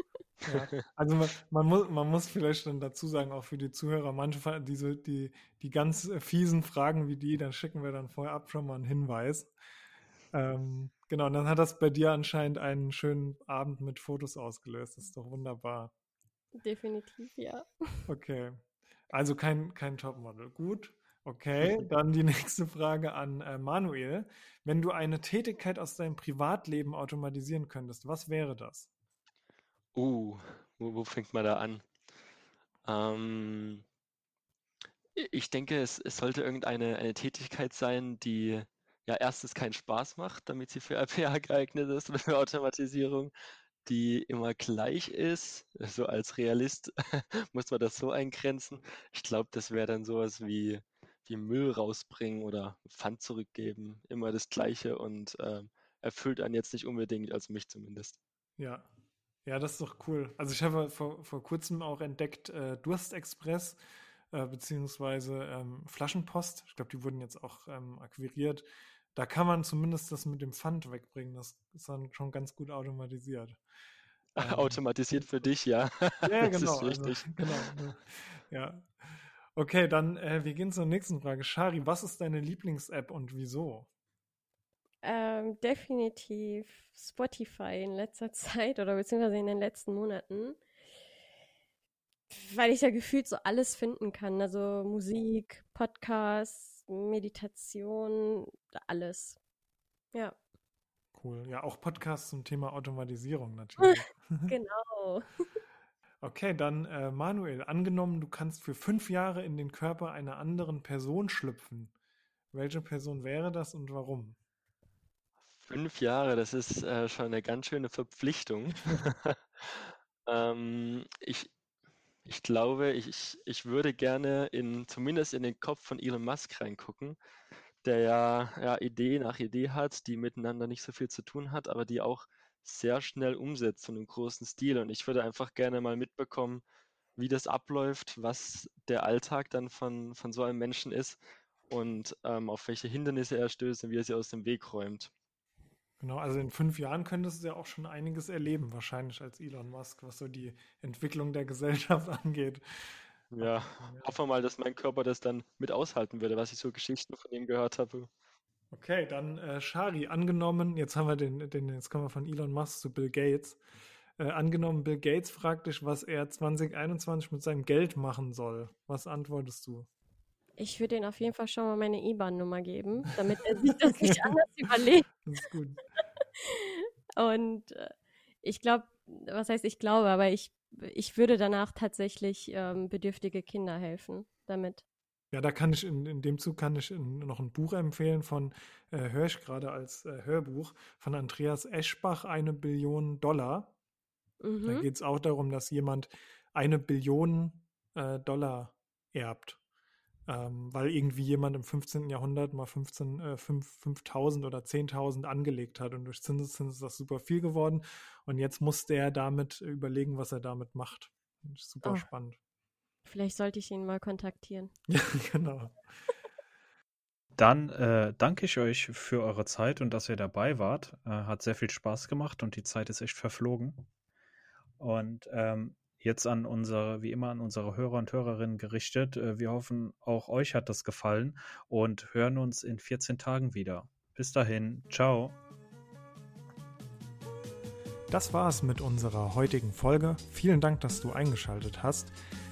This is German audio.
ja. Also man, man, muss, man muss vielleicht dann dazu sagen, auch für die Zuhörer, manche diese, die, die ganz fiesen Fragen wie die, dann schicken wir dann vorab schon mal einen Hinweis. Ähm, genau, und dann hat das bei dir anscheinend einen schönen Abend mit Fotos ausgelöst. Das ist doch wunderbar. Definitiv, ja. Okay. Also kein, kein Topmodel. Gut. Okay, dann die nächste Frage an äh, Manuel. Wenn du eine Tätigkeit aus deinem Privatleben automatisieren könntest, was wäre das? Uh, wo, wo fängt man da an? Ähm, ich denke, es, es sollte irgendeine eine Tätigkeit sein, die ja erstens keinen Spaß macht, damit sie für RPA geeignet ist für Automatisierung, die immer gleich ist. So als Realist muss man das so eingrenzen. Ich glaube, das wäre dann sowas wie wie Müll rausbringen oder Pfand zurückgeben, immer das Gleiche und äh, erfüllt einen jetzt nicht unbedingt, also mich zumindest. Ja, ja, das ist doch cool. Also ich habe vor, vor kurzem auch entdeckt äh, Durstexpress äh, beziehungsweise ähm, Flaschenpost. Ich glaube, die wurden jetzt auch ähm, akquiriert. Da kann man zumindest das mit dem Pfand wegbringen. Das ist dann schon ganz gut automatisiert. Ähm, automatisiert für dich, ja. Ja, genau. Also, genau. Ne. Ja. Okay, dann äh, wir gehen zur nächsten Frage. Shari, was ist deine Lieblings-App und wieso? Ähm, definitiv Spotify in letzter Zeit oder beziehungsweise in den letzten Monaten. Weil ich da gefühlt so alles finden kann. Also Musik, Podcasts, Meditation, alles. Ja. Cool. Ja, auch Podcasts zum Thema Automatisierung natürlich. genau. Okay, dann äh, Manuel, angenommen, du kannst für fünf Jahre in den Körper einer anderen Person schlüpfen. Welche Person wäre das und warum? Fünf Jahre, das ist äh, schon eine ganz schöne Verpflichtung. ähm, ich, ich glaube, ich, ich würde gerne in, zumindest in den Kopf von Elon Musk reingucken, der ja, ja Idee nach Idee hat, die miteinander nicht so viel zu tun hat, aber die auch sehr schnell umsetzt und im großen Stil. Und ich würde einfach gerne mal mitbekommen, wie das abläuft, was der Alltag dann von, von so einem Menschen ist und ähm, auf welche Hindernisse er stößt und wie er sie aus dem Weg räumt. Genau, also in fünf Jahren könntest du ja auch schon einiges erleben, wahrscheinlich als Elon Musk, was so die Entwicklung der Gesellschaft angeht. Ja, hoffen wir mal, dass mein Körper das dann mit aushalten würde, was ich so Geschichten von ihm gehört habe. Okay, dann äh, Shari, angenommen, jetzt haben wir den, den, jetzt kommen wir von Elon Musk zu Bill Gates. Äh, angenommen, Bill Gates fragt dich, was er 2021 mit seinem Geld machen soll. Was antwortest du? Ich würde ihm auf jeden Fall schon mal meine IBAN-Nummer geben, damit er sich das nicht anders überlegt. Das ist gut. Und äh, ich glaube, was heißt ich glaube, aber ich, ich würde danach tatsächlich ähm, bedürftige Kinder helfen damit. Ja, da kann ich in, in dem Zug kann ich in, noch ein Buch empfehlen von, äh, höre ich gerade als äh, Hörbuch, von Andreas Eschbach, eine Billion Dollar. Mhm. Da geht es auch darum, dass jemand eine Billion äh, Dollar erbt ähm, weil irgendwie jemand im 15. Jahrhundert mal 15, äh, 5.000 oder 10.000 angelegt hat und durch Zinseszins ist das super viel geworden und jetzt muss der damit überlegen, was er damit macht. Super oh. spannend. Vielleicht sollte ich ihn mal kontaktieren. Ja, genau. Dann äh, danke ich euch für eure Zeit und dass ihr dabei wart. Äh, hat sehr viel Spaß gemacht und die Zeit ist echt verflogen. Und ähm, jetzt an unsere, wie immer, an unsere Hörer und Hörerinnen gerichtet. Äh, wir hoffen, auch euch hat das gefallen und hören uns in 14 Tagen wieder. Bis dahin, ciao. Das war's mit unserer heutigen Folge. Vielen Dank, dass du eingeschaltet hast.